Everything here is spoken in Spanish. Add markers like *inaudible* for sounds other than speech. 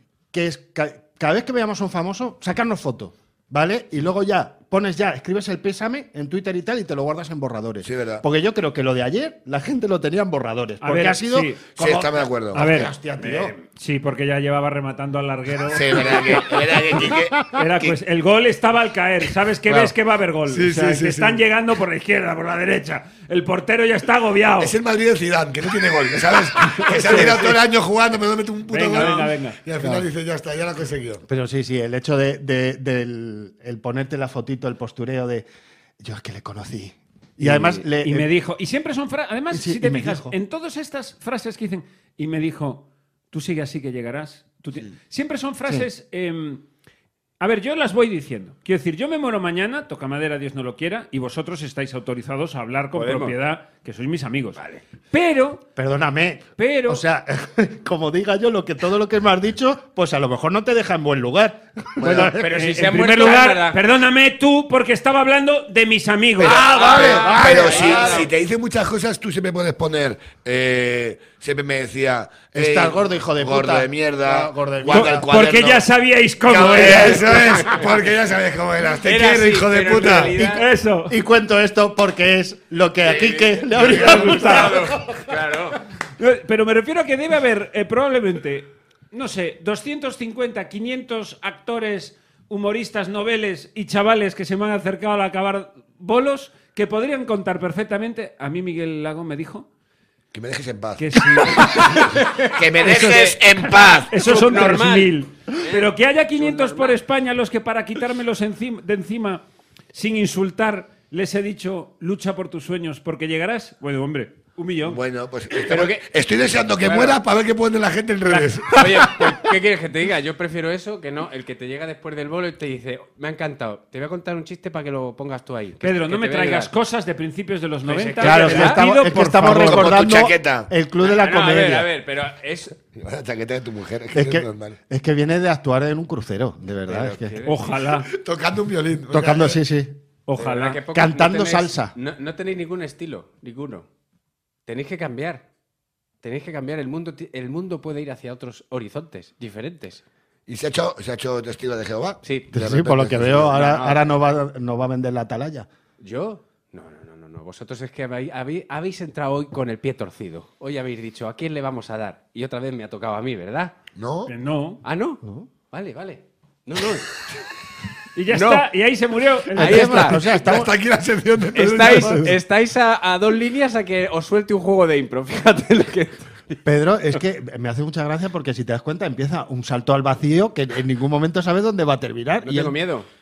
que es ca- cada vez que veamos a un famoso, sacarnos foto, ¿vale? Y luego ya pones ya, escribes el pésame en Twitter y tal y te lo guardas en borradores. Sí, verdad. Porque yo creo que lo de ayer la gente lo tenía en borradores. A porque ver, ha sido sí. Sí, estamos de acuerdo. A ver, Hostia, tío. sí, porque ya llevaba rematando al larguero. Sí, verdad que, verdad que Quique- Era, Qui- pues, el gol estaba al caer. ¿Sabes qué Claro. ves que va a haber gol? Sí, o sea, sí, sí, que están sí. llegando por la izquierda, por la derecha. El portero ya está agobiado. Es el Madrid de Zidane, que no tiene gol, ¿sabes? Que se ha tirado todo el año jugando, me voy a meter un puto Venga, gol. venga, venga. Y al final dice, ya está, ya lo he conseguido. Pero sí, sí, el hecho de, de- del el ponerte la fotito, el postureo de yo es que le conocí. Y, además le y me eh, dijo, y siempre son frases, además, Sí, si te y me fijas, dijo. en todas estas frases que dicen, y me dijo, tú sigue así que llegarás. tú ti-". Siempre son frases em, A ver, yo las voy diciendo. Quiero decir, yo me muero mañana, toca madera, Dios no lo quiera, y vosotros estáis autorizados a hablar con Podemos. propiedad, que sois mis amigos. Vale. Pero, Perdóname. Pero- O sea, *laughs* como diga yo lo que todo lo que me has dicho, pues a lo mejor no te deja en buen lugar. eh, Bueno, Pero si eh, en se ha primer muerto lugar, Bárbara. perdóname tú, porque estaba hablando de mis amigos. Ah, vale, vale, Pero vale, si, vale. si te dice muchas cosas, tú siempre puedes poner. eh, siempre me decía. *laughs* Estás "Ey, gordo, hijo de eh, gordo puta". De mierda, Ah, gordo de guarda mierda. el Por- porque cuaderno. ya sabíais cómo Cabrón, era. Eso es, *laughs* porque ya sabes cómo eras. Te Era quiero, así, hijo de pero en puta. realidad- Eso. Y cuento esto porque es lo que a Quique le habría habría gustado. Claro. Pero me refiero a que debe haber eh, probablemente, no sé, 250, 500 actores, humoristas, noveles y chavales que se me han acercado al acabar bolos que podrían contar perfectamente. A mí Miguel Lago me dijo Que me dejes en paz. que sí. Que me dejes en paz. Esos son Subnormal. 3.000. Pero que haya 500 por España los que para quitármelos encima- de encima sin insultar les he dicho lucha por tus sueños porque llegarás. Bueno, hombre, un millón. Bueno, pues Pero estamos- que- estoy deseando que Claro. muera para ver qué pone la gente en redes. *laughs* Oye, pues, ¿qué quieres que te diga? Yo prefiero eso que no el que te llega después del bolo y te dice, me ha encantado, te voy a contar un chiste para que lo pongas tú ahí. Pedro, Que no te me voy a traigas ayudar. cosas de principios de los Pues, 90. Te Claro, es que lo estamos, pido, es que por estamos favor. Como tu recordando chaqueta. el Club de la No, a ver, Comedia. a ver, pero es... La chaqueta de tu mujer, es que Es es que, normal. es que viene de actuar en un crucero, de verdad. Es que- *laughs* Ojalá, Tocando un violín. o sea, tocando, sí, sí. ojalá. que pocos- Cantando no tenéis- salsa. No, no tenéis ningún estilo, ninguno. Tenéis que cambiar. Tenéis que cambiar. El mundo, ti- el mundo puede ir hacia otros horizontes diferentes. ¿Y se ha, hecho, se ha hecho testigo de Jehová? Sí. De Sí, por lo repente, que sí, veo, sí. ahora, no. ahora no, va, no va a vender la atalaya. ¿Yo? No, no, no, no. no. Vosotros es que habéis, habéis- habéis entrado hoy con el pie torcido. Hoy habéis dicho, ¿a quién le vamos a dar? Y otra vez me ha tocado a mí, ¿verdad? ¿No? Que no. Ah, no. Vale, vale. No, *laughs* no. Y ya No. está, y ahí se murió. El Ahí tema. está. O sea, estamos- Hasta aquí la sección de Estáis, estáis a, a dos líneas a que os suelte un juego de impro. *laughs* Fíjate lo que. Pedro, es que me hace mucha gracia porque si te das cuenta empieza un salto al vacío que en ningún momento sabes dónde va a terminar. No y tengo él- miedo.